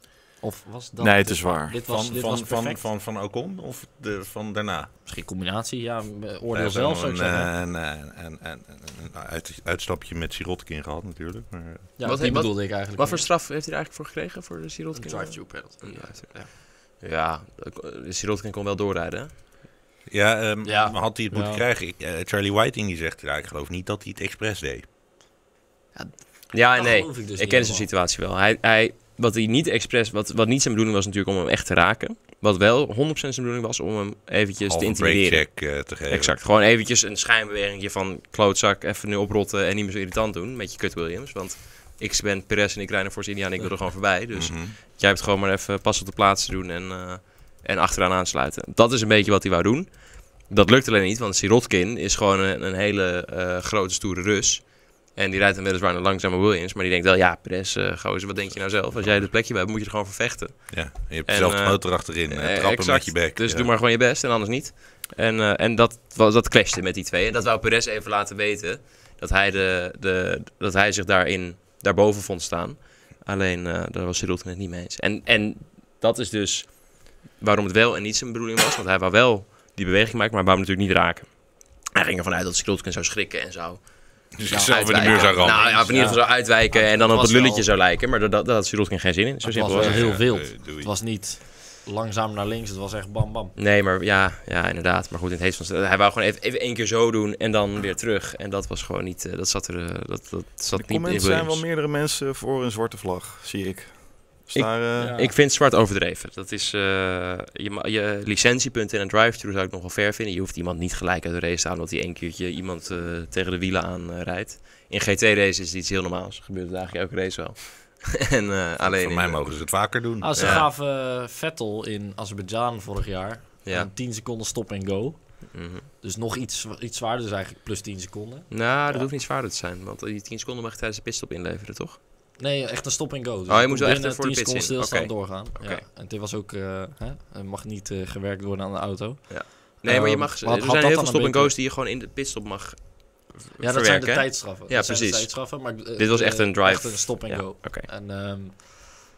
Of was dat... nee, het is waar. Dit was, Van, dit van, was van, perfect. van, van Ocon of de, van daarna? Misschien combinatie, ja. eh, Hij Oordeel heeft zelf, ook zou ik nog zeggen. een, eh, een, een, een, een- een nou, uit- uitstapje met Sirotkin gehad natuurlijk. Maar, eh, Ja, Wat- die wat- bedoelde ik eigenlijk. Wat voor straf heeft hij er eigenlijk voor gekregen voor de Een Sirotkin? drive-through penalty. Een drive-through, Ja, de Sirotkin kon wel doorrijden. hè? ja, ehm, Ja. maar had hij het moeten Ja. krijgen? Ik, eh, Charlie Whiting die zegt, ja, ik geloof niet dat hij het expres deed. Ja, en Dat Ah, nee. geloof ik dus ik ken zijn niet helemaal. situatie wel. Hij, hij, wat, hij niet expres, wat, wat niet zijn bedoeling was natuurlijk om hem echt te raken. Wat wel 100% zijn bedoeling was om hem eventjes Half te een intimideren. breakcheck eh, te geven. Exact. Gewoon eventjes een schijnbeweging van klootzak, even nu oprotten en niet meer zo irritant doen met je kut Williams. Want ik ben Perez en ik rijd naar Force India en ik wil er gewoon voorbij. Dus Mhm. jij hebt gewoon maar even pas op de plaats te doen en, eh, en achteraan aansluiten. Dat is een beetje wat hij wou doen. Dat lukt alleen niet, want Sirotkin is gewoon een, een hele eh, grote, stoere Rus. En die rijdt dan weliswaar een langzame Williams. Maar die denkt wel, ja, Perez, eh gozer, wat denk je nou zelf? Als jij dit plekje bij hebt, moet je er gewoon voor vechten. Ja, je hebt En, zelf de eh, motor achterin. eh, Eh, trappen exact. met je bek. Dus ja. doe maar gewoon je best en anders niet. En, eh, en dat, was, dat clashte met die twee. En dat wou Perez even laten weten. Dat hij, de, de, dat hij zich daarin, daarboven vond staan. Alleen eh, daar was Sirotkin het niet mee eens. En, en dat is dus waarom het wel en niet zijn bedoeling was. Want hij wou wel die beweging maken, maar wou hem natuurlijk niet raken. Hij ging ervan uit dat Sirotkin zou schrikken en zou Dus Nou, zelf in de uitwijken. muur zou rammen. Nou ja, of in ieder geval zou uitwijken Ja, en dan het op het was lulletje wel- zou lijken. Maar dat, dat, daar had Sirotkin geen zin in. Zo Het simpel was was wel het. heel Ja, wild. eh, doei. Het was niet... langzaam naar links. Het was echt bam bam. Nee, maar ja, ja, inderdaad. Maar goed, in het heet van hij wou gewoon even, even één keer zo doen en dan weer terug. En dat was gewoon niet, eh, dat zat er, eh, dat, dat zat De niet in comments zijn wel Williams. meerdere mensen voor een zwarte vlag, zie ik. Dus Ik- daar, eh, Ja. Ik vind zwart overdreven. Dat is eh, je, ma- je licentiepunten in een drive-thru zou ik nog wel ver vinden. Je hoeft iemand niet gelijk uit de race te halen omdat hij één keertje iemand eh, tegen de wielen aan eh, rijdt. In GT-races is het iets heel normaals. Dat gebeurt het eigenlijk elke race wel. en eh, alleen. Van in- mij mogen ze het vaker doen. Ah, ze Ja. gaven eh, Vettel in Azerbeidzjan vorig jaar. Ja. een 10 seconden stop en go. Mhm. Dus nog iets, iets zwaarder, dus eigenlijk plus 10 seconden. Nou, dat Ja. hoeft niet zwaarder te zijn, want die 10 seconden mag je tijdens de pitstop inleveren, toch? Nee, echt een stop en go. Dus Oh, je moet je komt wel echt binnen voor de 10 pits seconden in. stilstaan Oké. doorgaan. Ja. Oké. En dit was ook, eh, hè, er mag niet eh, gewerkt worden aan de auto. Nee, maar je Ehm, mag. had- er zijn had dat heel dan veel stop een en betere- go's die je gewoon in de pitstop mag. Ja, dat zijn de verwerken, hè? tijdstraffen. Ja, Dat zijn de precies. tijdstraffen, maar, eh, Dit was eh, echt een drive. Echt een stop en Ja, go. Oké. En ehm,